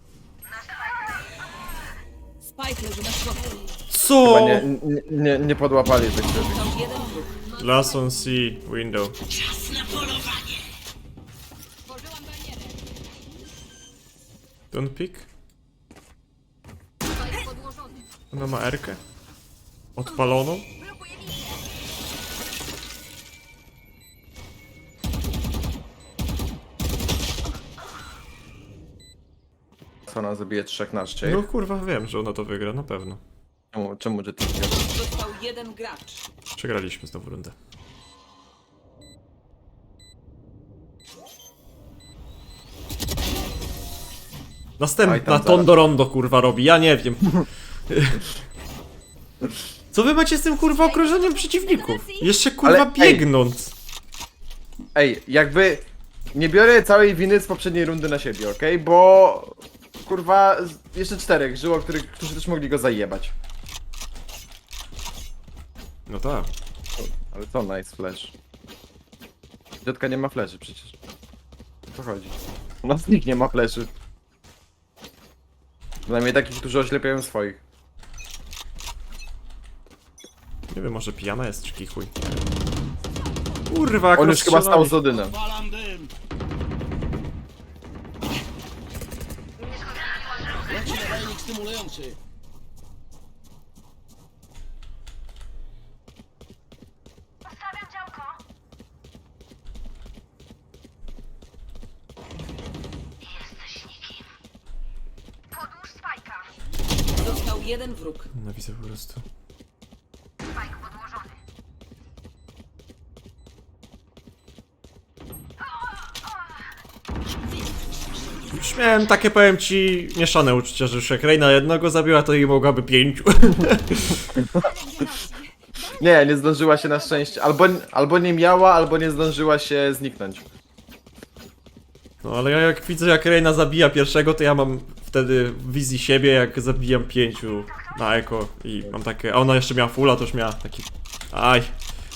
Spike leży na środku. Co? Chyba nie, nie, nie, nie podłapali tych rzeczy. Został jeden wróg. Last on C, window. Barierę. Don't pick. Spike podłożony. Ona ma Erkę. Odpaloną. Co ona zabije trzech na szczyt? No kurwa wiem, że ona to wygra, na pewno. Czemu, czemu że ty nie Został jeden gracz. Przegraliśmy znowu rundę. Oj, Następna tam zaraz. Tondo Rondo kurwa robi, ja nie wiem. Co wy macie z tym kurwa okrążeniem przeciwników? Jeszcze kurwa Ale, ej. biegnąc. Ej, jakby nie biorę całej winy z poprzedniej rundy na siebie, okej? Bo kurwa z- jeszcze czterech żyło, których, którzy też mogli go zajebać. No tak. Ale to nice flash. Ciotka nie ma fleszy przecież. O co chodzi? U nas nikt nie ma fleszy. Przynajmniej takich, którzy oślepiają swoich. Nie wiem, może pijana jest czy kichuj. Kurwa, jak On już chyba stał z Odynem. Stymulujący. Postawiam działko. Jesteś nikim. Podłóż spajka. Został jeden wróg. No widzę po prostu. Miałem takie, powiem ci, mieszane uczucia, że już jak Reina jednego zabiła, to jej mogłaby pięciu. Nie, nie zdążyła się na szczęście. Albo, albo nie miała, albo nie zdążyła się zniknąć. No ale ja jak widzę, jak Reina zabija pierwszego, to ja mam wtedy w wizji siebie, jak zabijam pięciu na eko i mam takie, a ona jeszcze miała fulla, to już miała taki, aj.